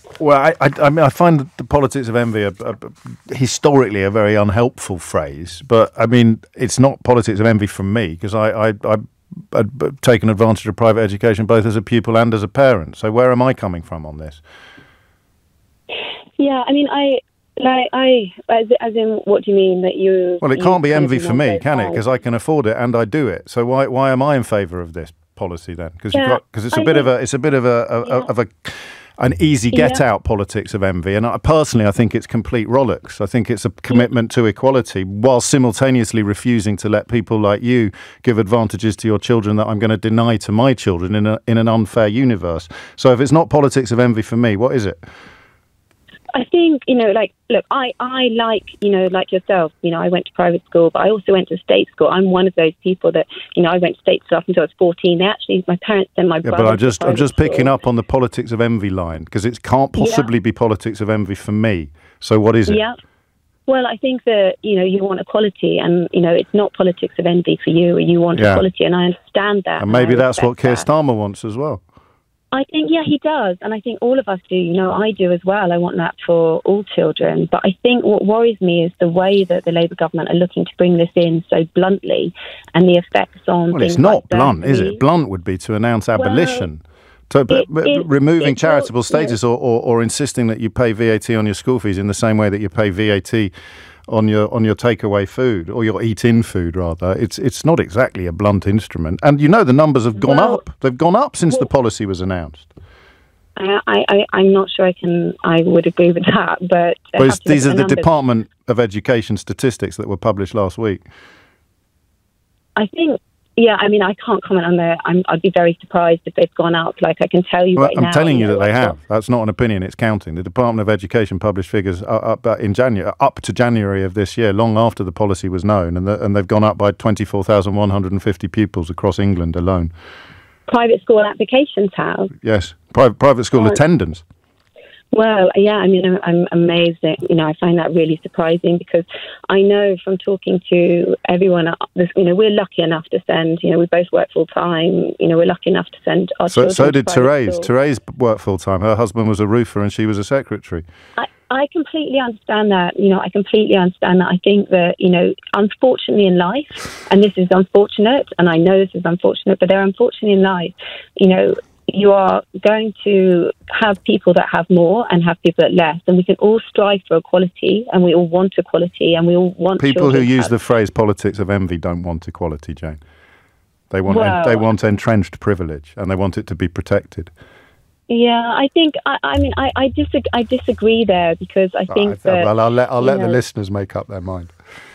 Well, I, I, I, mean, I find the politics of envy historically a very unhelpful phrase, but I mean, it's not politics of envy from me because I, I, Uh, taken advantage of private education both as a pupil and as a parent. So where am I coming from on this? Yeah, I mean, I like I as, as in what do you mean that you? Well, it can't be envy for me, can it? Because I can afford it and I do it. So why why am I in favour of this policy then? Because yeah, because it's a bit of a it's a bit of a, of a an easy get out politics of envy. And I, personally, I think it's complete rollicks. I think it's a commitment to equality while simultaneously refusing to let people like you give advantages to your children that I'm going to deny to my children in, a, in an unfair universe. So if it's not politics of envy for me, what is it? I think you know, like, look, I I like you know, like yourself. You know, I went to private school, but I also went to state school. I'm one of those people that you know, I went to state school up until I was 14. They actually, my parents and my yeah, brother. But I just I'm just picking up on the politics of envy line because it can't possibly yeah. be politics of envy for me. So what is it? Yeah. Well, I think that you know you want equality, and you know it's not politics of envy for you. You want yeah. equality, and I understand that. And maybe and that's what Keir Starmer wants as well. I think, yeah, he does. And I think all of us do. You know, I do as well. I want that for all children. But I think what worries me is the way that the Labour government are looking to bring this in so bluntly and the effects on. Well, it's not like blunt, is it? Blunt would be to announce abolition. Well, to, uh, it, it, removing it, charitable status or, or, or insisting that you pay VAT on your school fees in the same way that you pay VAT on your on your takeaway food or your eat-in food rather. It's it's not exactly a blunt instrument, and you know the numbers have gone well, up. They've gone up since well, the policy was announced. I, I, I'm not sure I can. I would agree with that, but these are the, the Department of Education statistics that were published last week. I think yeah, I mean, I can't comment on that. i would be very surprised if they've gone up. Like I can tell you well, right I'm now, telling you, that they have. That's not an opinion; it's counting. The Department of Education published figures uh, uh, up in January, uh, up to January of this year, long after the policy was known, and the, and they've gone up by 24,150 pupils across England alone. Private school applications have. Yes, private private school oh. attendance. Well, yeah, I mean, I'm, amazed that, you know, I find that really surprising because I know from talking to everyone, uh, you know, we're lucky enough to send, you know, we both work full time, you know, we're lucky enough to send our so. So did Therese. Therese worked full time. Her husband was a roofer and she was a secretary. I, I completely understand that. You know, I completely understand that. I think that, you know, unfortunately in life, and this is unfortunate, and I know this is unfortunate, but they're unfortunately in life, you know, you are going to have people that have more and have people that less, and we can all strive for equality, and we all want equality, and we all want people who use the phrase "politics of envy" don't want equality, Jane. They want well, en- they want entrenched privilege, and they want it to be protected. Yeah, I think I, I mean I I, disag- I disagree there because I ah, think right, that well I'll let I'll let know, the listeners make up their mind.